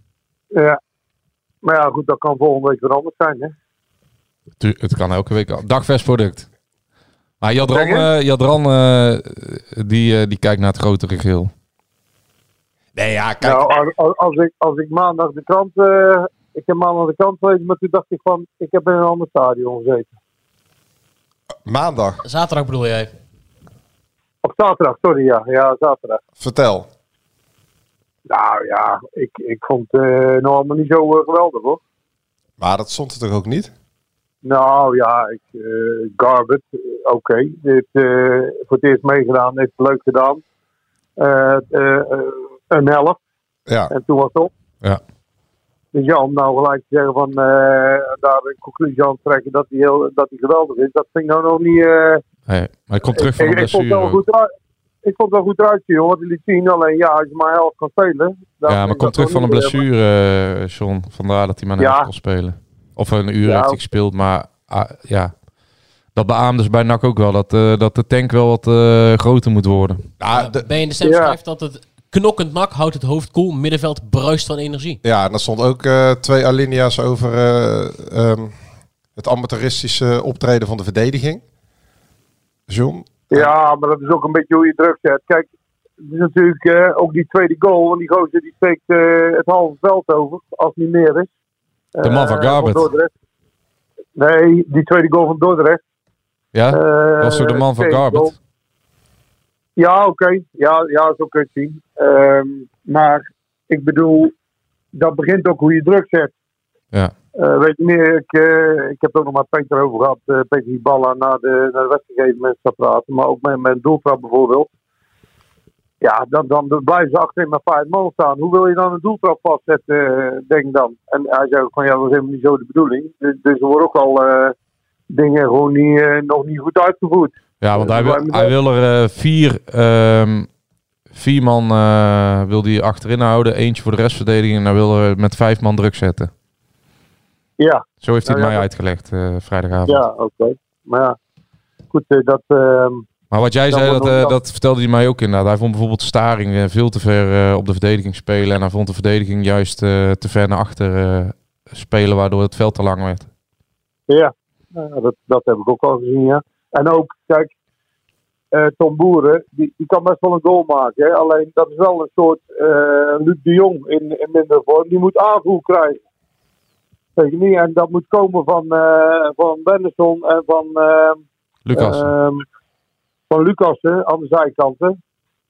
Ja. Maar ja, goed, dat kan volgende week weer anders zijn. Hè? Tu- Het kan elke week al. Dagvers product. Maar Jadran, Zeg eh, Jadran eh, die, eh, die kijkt naar het grotere geheel. Nee, ja, kijk. Nou, als, als- als, ik, als ik maandag de krant. eh, ik heb maandag de krant gelezen, maar toen dacht ik van. Ik heb in een ander stadion gezeten. Maandag. Zaterdag bedoel jij? Op zaterdag, sorry, ja. Ja, zaterdag. Vertel. Nou ja, ik, ik vond het eh nog allemaal niet zo eh, geweldig hoor. Maar dat stond er toch ook niet? Nou ja, ik, eh, Garbert, eh, oké. Dit, eh, voor het eerst meegedaan, heeft het leuk gedaan. Eh, eh, eh, een helft. Ja. En toen was het op. Ja. Dus ja, om nou gelijk te zeggen van eh, daar een conclusie aan te trekken dat hij heel dat hij geweldig is, dat vind ik nou nog niet. eh, Hey, maar ik kom terug van ik, een ik vond het blessure. wel ook. goed uit. Ik vond het wel goed eruit zien, hoor. Die liet zien alleen, ja, als je maar helft kan spelen. dan Ja, maar is kom dat terug nog van een niet, eh, blessure, eh, John. Vandaar dat hij maar een Ja. helft kon spelen. Of een uur Ja. heeft hij gespeeld. Maar ah, ja, dat beaamde ze bij NAC ook wel. Dat, eh, dat de tank wel wat eh, groter moet worden. Ah, de- Ben je in de stem schrijft dat het knokkend nak houdt het hoofd koel, middenveld bruist van energie. Ja, en daar stond ook eh, twee alinea's over eh, ehm, het amateuristische optreden van de verdediging. John? Ja, maar dat is ook een beetje hoe je druk zet. Kijk, het is natuurlijk eh, ook die tweede goal. Want die gozer die steekt eh, het halve veld over, als het niet meer is. De man van Eh, Garbert. Dordrecht. Nee, die tweede goal van Dordrecht. Ja? Eh, dat was toch de man van tweede goal. Garbert? Ja, oké. Ja, ja, zo kun je het zien. Ehm, maar ik bedoel, dat begint ook hoe je druk zet. Ja. Eh, weet je meer, ik, eh, ik heb het ook nog met Peter over gehad. eh Peter Hiballa na de, na de wedstrijd gegeven mensen te praten. Maar ook met mijn doeltrap bijvoorbeeld. Ja, dan, dan, dan blijven ze achterin met vijf man staan. Hoe wil je dan een doeltrap vastzetten, eh, denk ik dan? En hij zei ook van, ja, dat is helemaal niet zo de bedoeling. Dus, dus er worden ook al eh, dingen gewoon niet, eh, nog niet goed uitgevoerd. Ja, want hij wil, blijven hij wil er eh, vier, ehm, vier man eh, wil die achterin houden. Eentje voor de restverdediging. En hij wil er met vijf man druk zetten. Ja. Zo heeft hij het Nou ja, mij uitgelegd eh, vrijdagavond. Ja, oké. Maar ja, goed, eh, dat... ehm, Maar wat jij Dan zei, wordt dat, nog- eh, dat vertelde hij mij ook inderdaad. Hij vond bijvoorbeeld Staring eh, veel te ver eh, op de verdediging spelen. En hij vond de verdediging juist eh, te ver naar achter eh, spelen, waardoor het veld te lang werd. Ja, nou, dat, dat heb ik ook al gezien, ja. En ook, kijk, eh, Tom Boeren, die, die kan best wel een goal maken. Hè? Alleen dat is wel een soort eh, Luc de Jong in, in minder vorm. Die moet aanvoer krijgen. Weet je niet? En dat moet komen van, eh van Benderson en van... eh, Lucassen. ehm, van Lucassen aan de zijkanten.